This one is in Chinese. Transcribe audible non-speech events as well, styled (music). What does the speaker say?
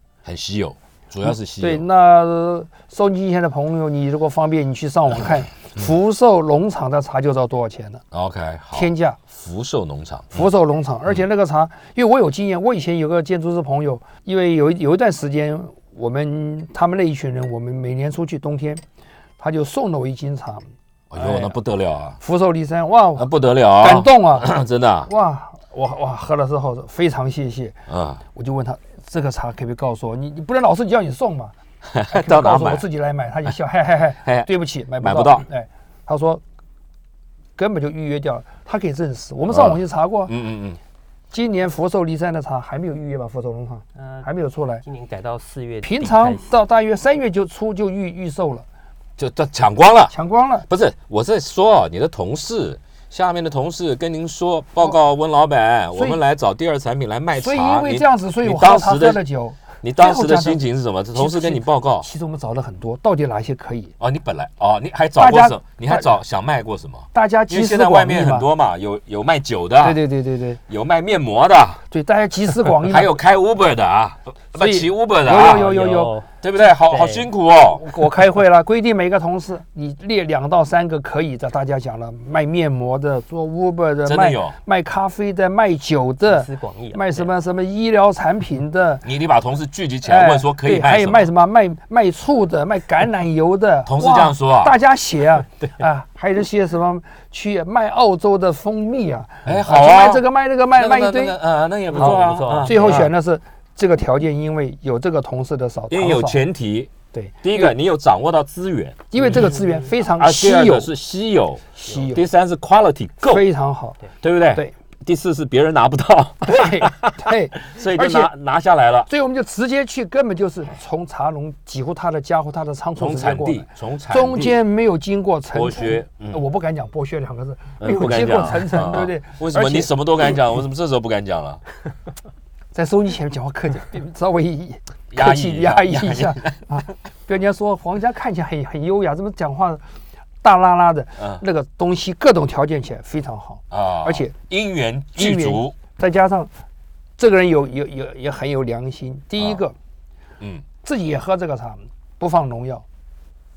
很稀有，主要是稀有。对，那呃收音机前的朋友，你如果方便，你去上网看福寿农场的茶就知道多少钱了， OK，好。天价。福寿农场，福寿农嗯场，而且那个茶，因为我有经验，我以前有个建筑师朋友，因为有一有一段时间，我们他们那一群人，我们每年出去冬天，他就送了我一斤茶，哎呦，那不得了啊，福寿离山，哇，那不得了啊，感动啊， (laughs) 真的啊，哇，我哇喝了之后非常谢谢， (laughs) 嗯，我就问他这个茶可不可以告诉我，你你不能老是叫你送嘛，哎可到以哪告诉我买我？自己来买，他就笑， (laughs) 嘿嘿嘿嘿，对不起，买买不不到到，哎，他说根本就预约掉了，他可以证实，我们呃上网去查过，啊嗯嗯嗯，今年福寿离山的茶还没有预约吧？福寿农场嗯呃，还没有出来。今年改到四月底平常开始到大约三月就出就预预售了，就都抢光了。抢光了。不是，我在说啊你的同事，下面的同事跟您说，报告温老板，所以我们来找第二产品来哎卖茶。所以因为你这样子，所以你我喝当茶时喝了的哦酒。你当时的心情是什么？同事跟你报告其实我们找了很多，到底哪一些可以？哦，你本来哦，你还找过大家什么？你还找想卖过什么？大家因为集现思在外广益面嘛很。多嘛，有有卖酒对的，对对对对有卖面膜的，对，大家集思广益 (laughs) 嘛。还有开 Uber 的啊，不嗯所以骑 Uber 的啊，有有有有有，对不对？好好对辛苦哦。我我开会了，规定每个同事你列两到三个可以的。大家讲了，卖面膜的，做 Uber 的，真的卖有卖咖啡的，卖酒的集，思广益啊，卖对什么什么医疗产品的，你你把同事聚集起哎来，问说可以对还卖什有么卖？什么卖卖醋的，卖橄榄油的。 (laughs) 同事这样说啊哇大家写 (laughs) 啊，啊，还有一些什么去卖澳洲的蜂蜜啊，哎，啊好去啊，卖这个卖那个那卖个卖一那堆个。呃，那也不错啊，好不错啊嗯最后选的是这个条件，因为有这个同事的少，因为有少前提，对，第一个你有掌握到资源，因为这个资源非常而嗯稀啊第二有个，是稀有，稀有第三是 quality 够，非常好，对不对？对。第四是别人拿不到， (laughs) (laughs) 对对，所以就而且拿拿下来了，所以我们就直接去，根本就是从茶农几乎他的家伙他的仓库从直接产过地来。，从产地中间没有经过层剥层削嗯呃我不敢讲剥削两个字，嗯没有不敢经过讲层层，对不对啊？为什么而且你什么都敢讲？为什么这时候不敢讲了？在收音机前面讲话客气，稍微压客抑气一下压抑一下啊！别人家说皇家看起来很很优雅，怎么讲话大拉拉的嗯？那个东西各种条件起来非常好，啊，而且因缘因具缘足，再加上这个人有有有也很有良心。第一个，嗯，自己也喝这个茶，不放农药，